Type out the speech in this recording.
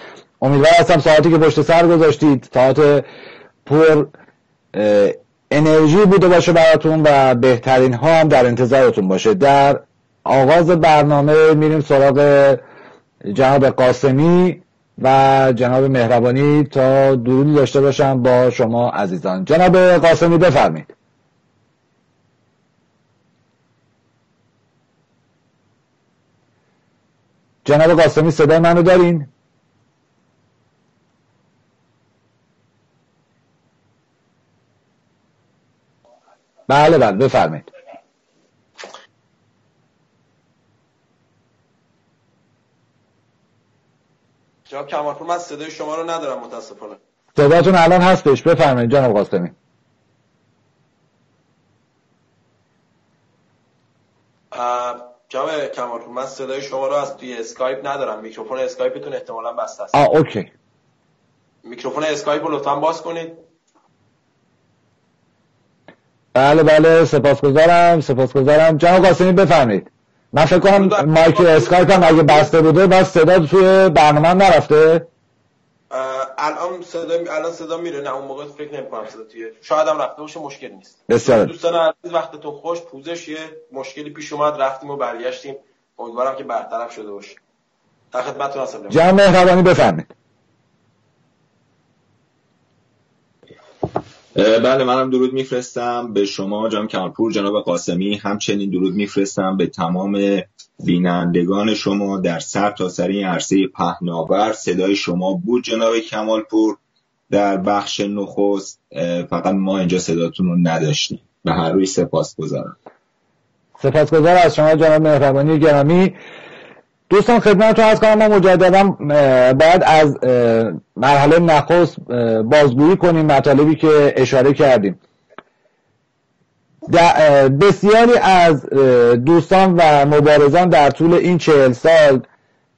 امیدوار هستم ساعتی که پشت سر گذاشتید ساعت پر انرژی بوده باشه براتون و بهترین ها هم در انتظارتون باشه. در آغاز برنامه میریم سراغ جناب قاسمی و جناب مهربانی تا درودی داشته باشم با شما عزیزان. جناب قاسمی بفرمید جناب قاسمی صدای منو دارین؟ بله بله بفرمایید. جناب کمالپور من صدای شما رو ندارم متاسفانه. صداتون الان هستش. بفرمایید جناب قاسمی. جناب کمالپور من صدای شما رو از توی اسکایپ ندارم. میکروفون اسکایپتون احتمالا بسته است. آه اوکی. میکروفون اسکایپ رو لطفا باز کنید. بله بله سپاسگزارم سپاسگزارم. جناب قاسمی بفرمایید. من فکر کنم مایک اسکایپ هم اگه بسته بوده بس صدا توی برنامه نرفته. الان صدا الان صدا میره نه اون موقع فکر نمی‌کنم صدا توی شاید هم رفته باشه مشکل نیست. بسیار دوستان عزیز وقتتون خوش پوزش یه مشکلی پیش اومد رفتیم و برگشتیم. امیدوارم که برطرف شده باشه. در خدمتتون هستم. جناب مهربانی بفرمایید. بله منم درود میفرستم به شما جناب کمالپور جناب قاسمی. همچنین درود میفرستم به تمام بینندگان شما در سر تا سر این عرصه پهناور. صدای شما بود جناب کمالپور. در بخش نخست فقط ما اینجا صداتون رو نداشتیم. به هر روی سپاس گذارم سپاس گذار از شما جناب مهربانی گرامی. دوستان خدمت رو از کنم ما مجددا باید از مرحله نخست بازگویی کنیم مطالبی که اشاره کردیم. بسیاری از دوستان و مبارزان در طول این چهل سال